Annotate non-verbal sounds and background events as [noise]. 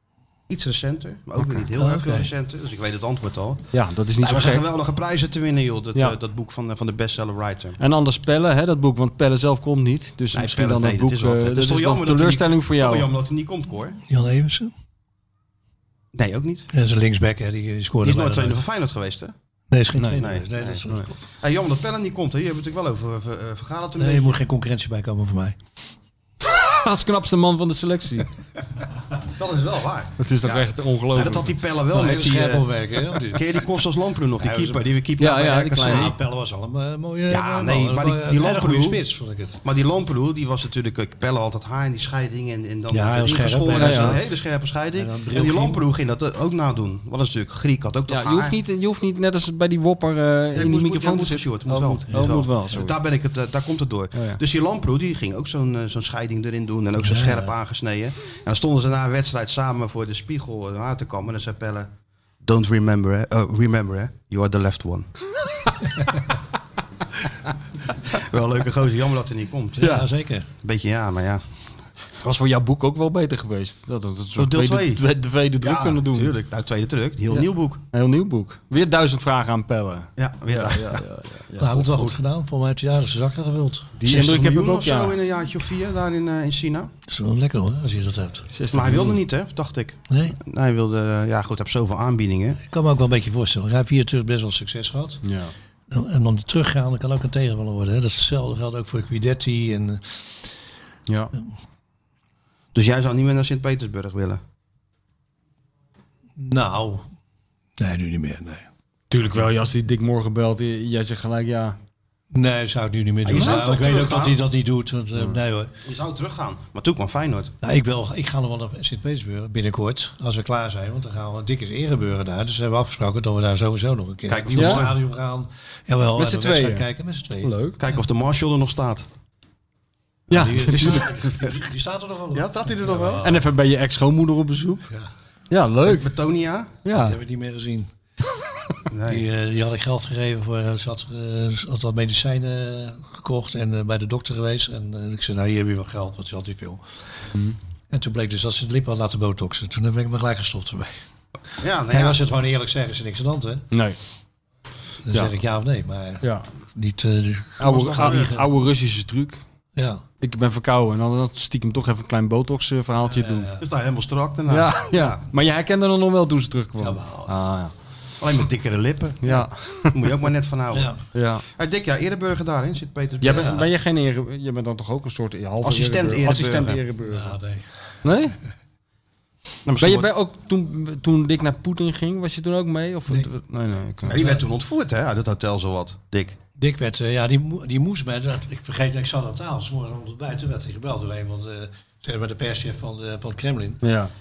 Iets recenter. Maar ook weer niet heel erg veel Oké. recenter. Dus ik weet het antwoord al. ja, dat is niet Maar we zo zijn gek. geweldige prijzen te winnen, joh. Dat, Ja. eh, dat boek van, eh, van de bestseller writer. En anders Pelle, hè, dat boek. Want Pelle zelf komt niet. Dus Nee, misschien Pelle, dan nee, dat dit boek. is wat, hè. eh, Het is dat toch is jammer dat wel hij teleurstelling voor Jammer jou. jammer dat hij niet komt, Cor. Jan Eversen. Nee, ook niet. Dat is een linksback, hè, die, die Die scoorde is nooit bijna trainer dus. van Feyenoord geweest, hè? nooit. Nee, is geen trainer. nee, Nee, dat is- nee. Ja, jammer dat Pelle niet komt, hè? Hier hebben we het natuurlijk wel over eh, ver- eh, vergaderd een nee, er beetje. moet geen concurrentie bij komen voor mij. [laughs] Als knapste man van de selectie. Dat is wel waar. [laughs] Het is toch Ja. echt Ja, ongelooflijk. dat had die Pelle wel met die... eh, [laughs] hè? Ken je die Kostas Lamproen nog? Die Hij was keeper die we keeper Ja, bij ja, die RKC. kleine. Ja, Pelle was al een eh, mooie. Ja, eh, nee, man. maar die- Een die erg goede Lamproe- spits, vond ik het. Maar die Lamproe, die was natuurlijk... eh, Pelle had dat haar en die scheiding en, en dan... Ja, heel scherp, ingeschoren hè? en Ja, zo, ja. Hele scherpe scheiding. En dan En, bril die ging. Lamproe ging dat eh, ook nadoen. Wat is natuurlijk... Griek had ook dat Ja, haar. je hoeft, niet, je hoeft niet net als bij die wopper eh, Ja, in moet- die moet- ja, microfoon te moet, zitten. Sjoerd, moet Oh, wel. moet- oh, moet wel, sorry. Oh, Daar, ben ik het, eh, daar komt het door. Ja, ja. Dus die Lamproe die ging ook zo'n eh, zo'n scheiding erin doen. En ook zo scherp aangesneden. En dan stonden ze na een wedstrijd samen voor de spiegel eh, haar te kammen. En dan zei Pelle... Don't remember, hè? Oh, remember, hè? You are the left one. [laughs] wel een leuke gozer. Jammer dat hij niet komt. Ja, zeker. Beetje ja, maar ja. was voor jouw boek ook wel beter geweest. Dat het een soort deel tweede, twee. tweede, tweede druk ja, kunnen doen. Tuurlijk. Nou, tweede druk. Heel Ja. nieuw boek. Een heel nieuw boek. Weer duizend vragen aan pellen. Ja, weer. Ja, ja, ja, ja. nou, hij heeft het wel goed gedaan. Volgens mij heeft hij aardig zijn zakken gevuld. Die 60 indruk heb ik miljoen ook, of zo ja. in een jaartje of vier daar in, eh, in China. Dat is wel lekker hoor, als je dat hebt. 60 Maar hij wilde miljoen. niet, hè? Dacht ik. Nee, Nou, hij wilde, eh, ja goed, hij heeft zoveel aanbiedingen. ik kan me ook wel een beetje voorstellen. Hij heeft hier natuurlijk best wel succes gehad. Ja. En dan teruggaan, dat kan ook een tegenvaller worden. Hè. Dat is hetzelfde geldt ook voor Quidetti. En, eh, Ja. Dus jij zou niet meer naar Sint-Petersburg willen. nou, nee, nu niet meer. Nee, Tuurlijk wel, ja, als die Dick morgen belt, j- jij zegt gelijk ja. nee zou ik nu niet meer Maar doen. Ah, je zou Nou, toch ik weet ook teruggaan? dat hij dat niet doet. Want, eh, Nee hoor. Je zou teruggaan. Maar toen kwam Feyenoord. Nou, ik, wil, ik ga nog wel naar Sint-Petersburg binnenkort, als we klaar zijn. Want dan gaan we dikke ereburen daar. Dus we hebben afgesproken dat we daar sowieso nog een keer Kijk, naar het ja? stadion gaan. Jawel, Met en z'n een wedstrijd tweeën. kijken met z'n tweeën. Leuk. Kijk of de Marshall er nog staat. Ja. Die, die, die- die staat er nog wel op. staat hij er nog wel? [laughs] En even bij je ex-schoonmoeder op bezoek. Ja. Ja, leuk. Betonia? Die Ja. hebben we niet meer gezien. Ah. [laughs] Nee. Die, eh, die had ik geld gegeven voor, eh, ze had, eh, ze had wat medicijnen eh, gekocht en eh, bij de dokter geweest. En eh, ik zei, nou hier heb je wel geld, want ze had niet veel. Mhm. En toen bleek dus dat ze het lip had laten botoxen. Toen ben ik me gelijk gestopt ermee. Ja, nou Hij ja. was het gewoon eerlijk zeggen, is er niks aan de hand hè. Nee. Dan Ja. zeg ik ja of nee, maar Ja. niet... eh, Oude, gaan we oude, oude Russische truc. ja. Ik ben verkouden. En dan dan stiekem toch even een klein botox eh, verhaaltje doen. Hij staat helemaal strak daarna. Ja, ja, Maar jij herkende hem nog wel toen ze terugkwam. Ja, ah, Alleen met dikkere lippen. ja. Daar moet je ook maar net van houden. ja. ja. ja. Hij dik ja, Ereburger daarin zit Peter. Jij bent, ben jij geen ere, je bent dan toch ook een soort e- halve Assistent ereburger? Assistent ereburger. ereburger. Ja, nee. Nee? nou, Ben je misschien wordt- bij, ook toen, toen Dick naar Poetin ging, was je toen ook mee? Of nee, nee. nee, ik- Ja, die werd toen ontvoerd, hè? Uit het hotel zowat. Dik. Dick werd, eh, ja, die, mo- die moest mij, dat, ik vergeet, ik zat aan tafel, 's morgen om het buiten werd hij gebeld door een van de, zeg maar de perschef van, de, van het Kremlin. Ja.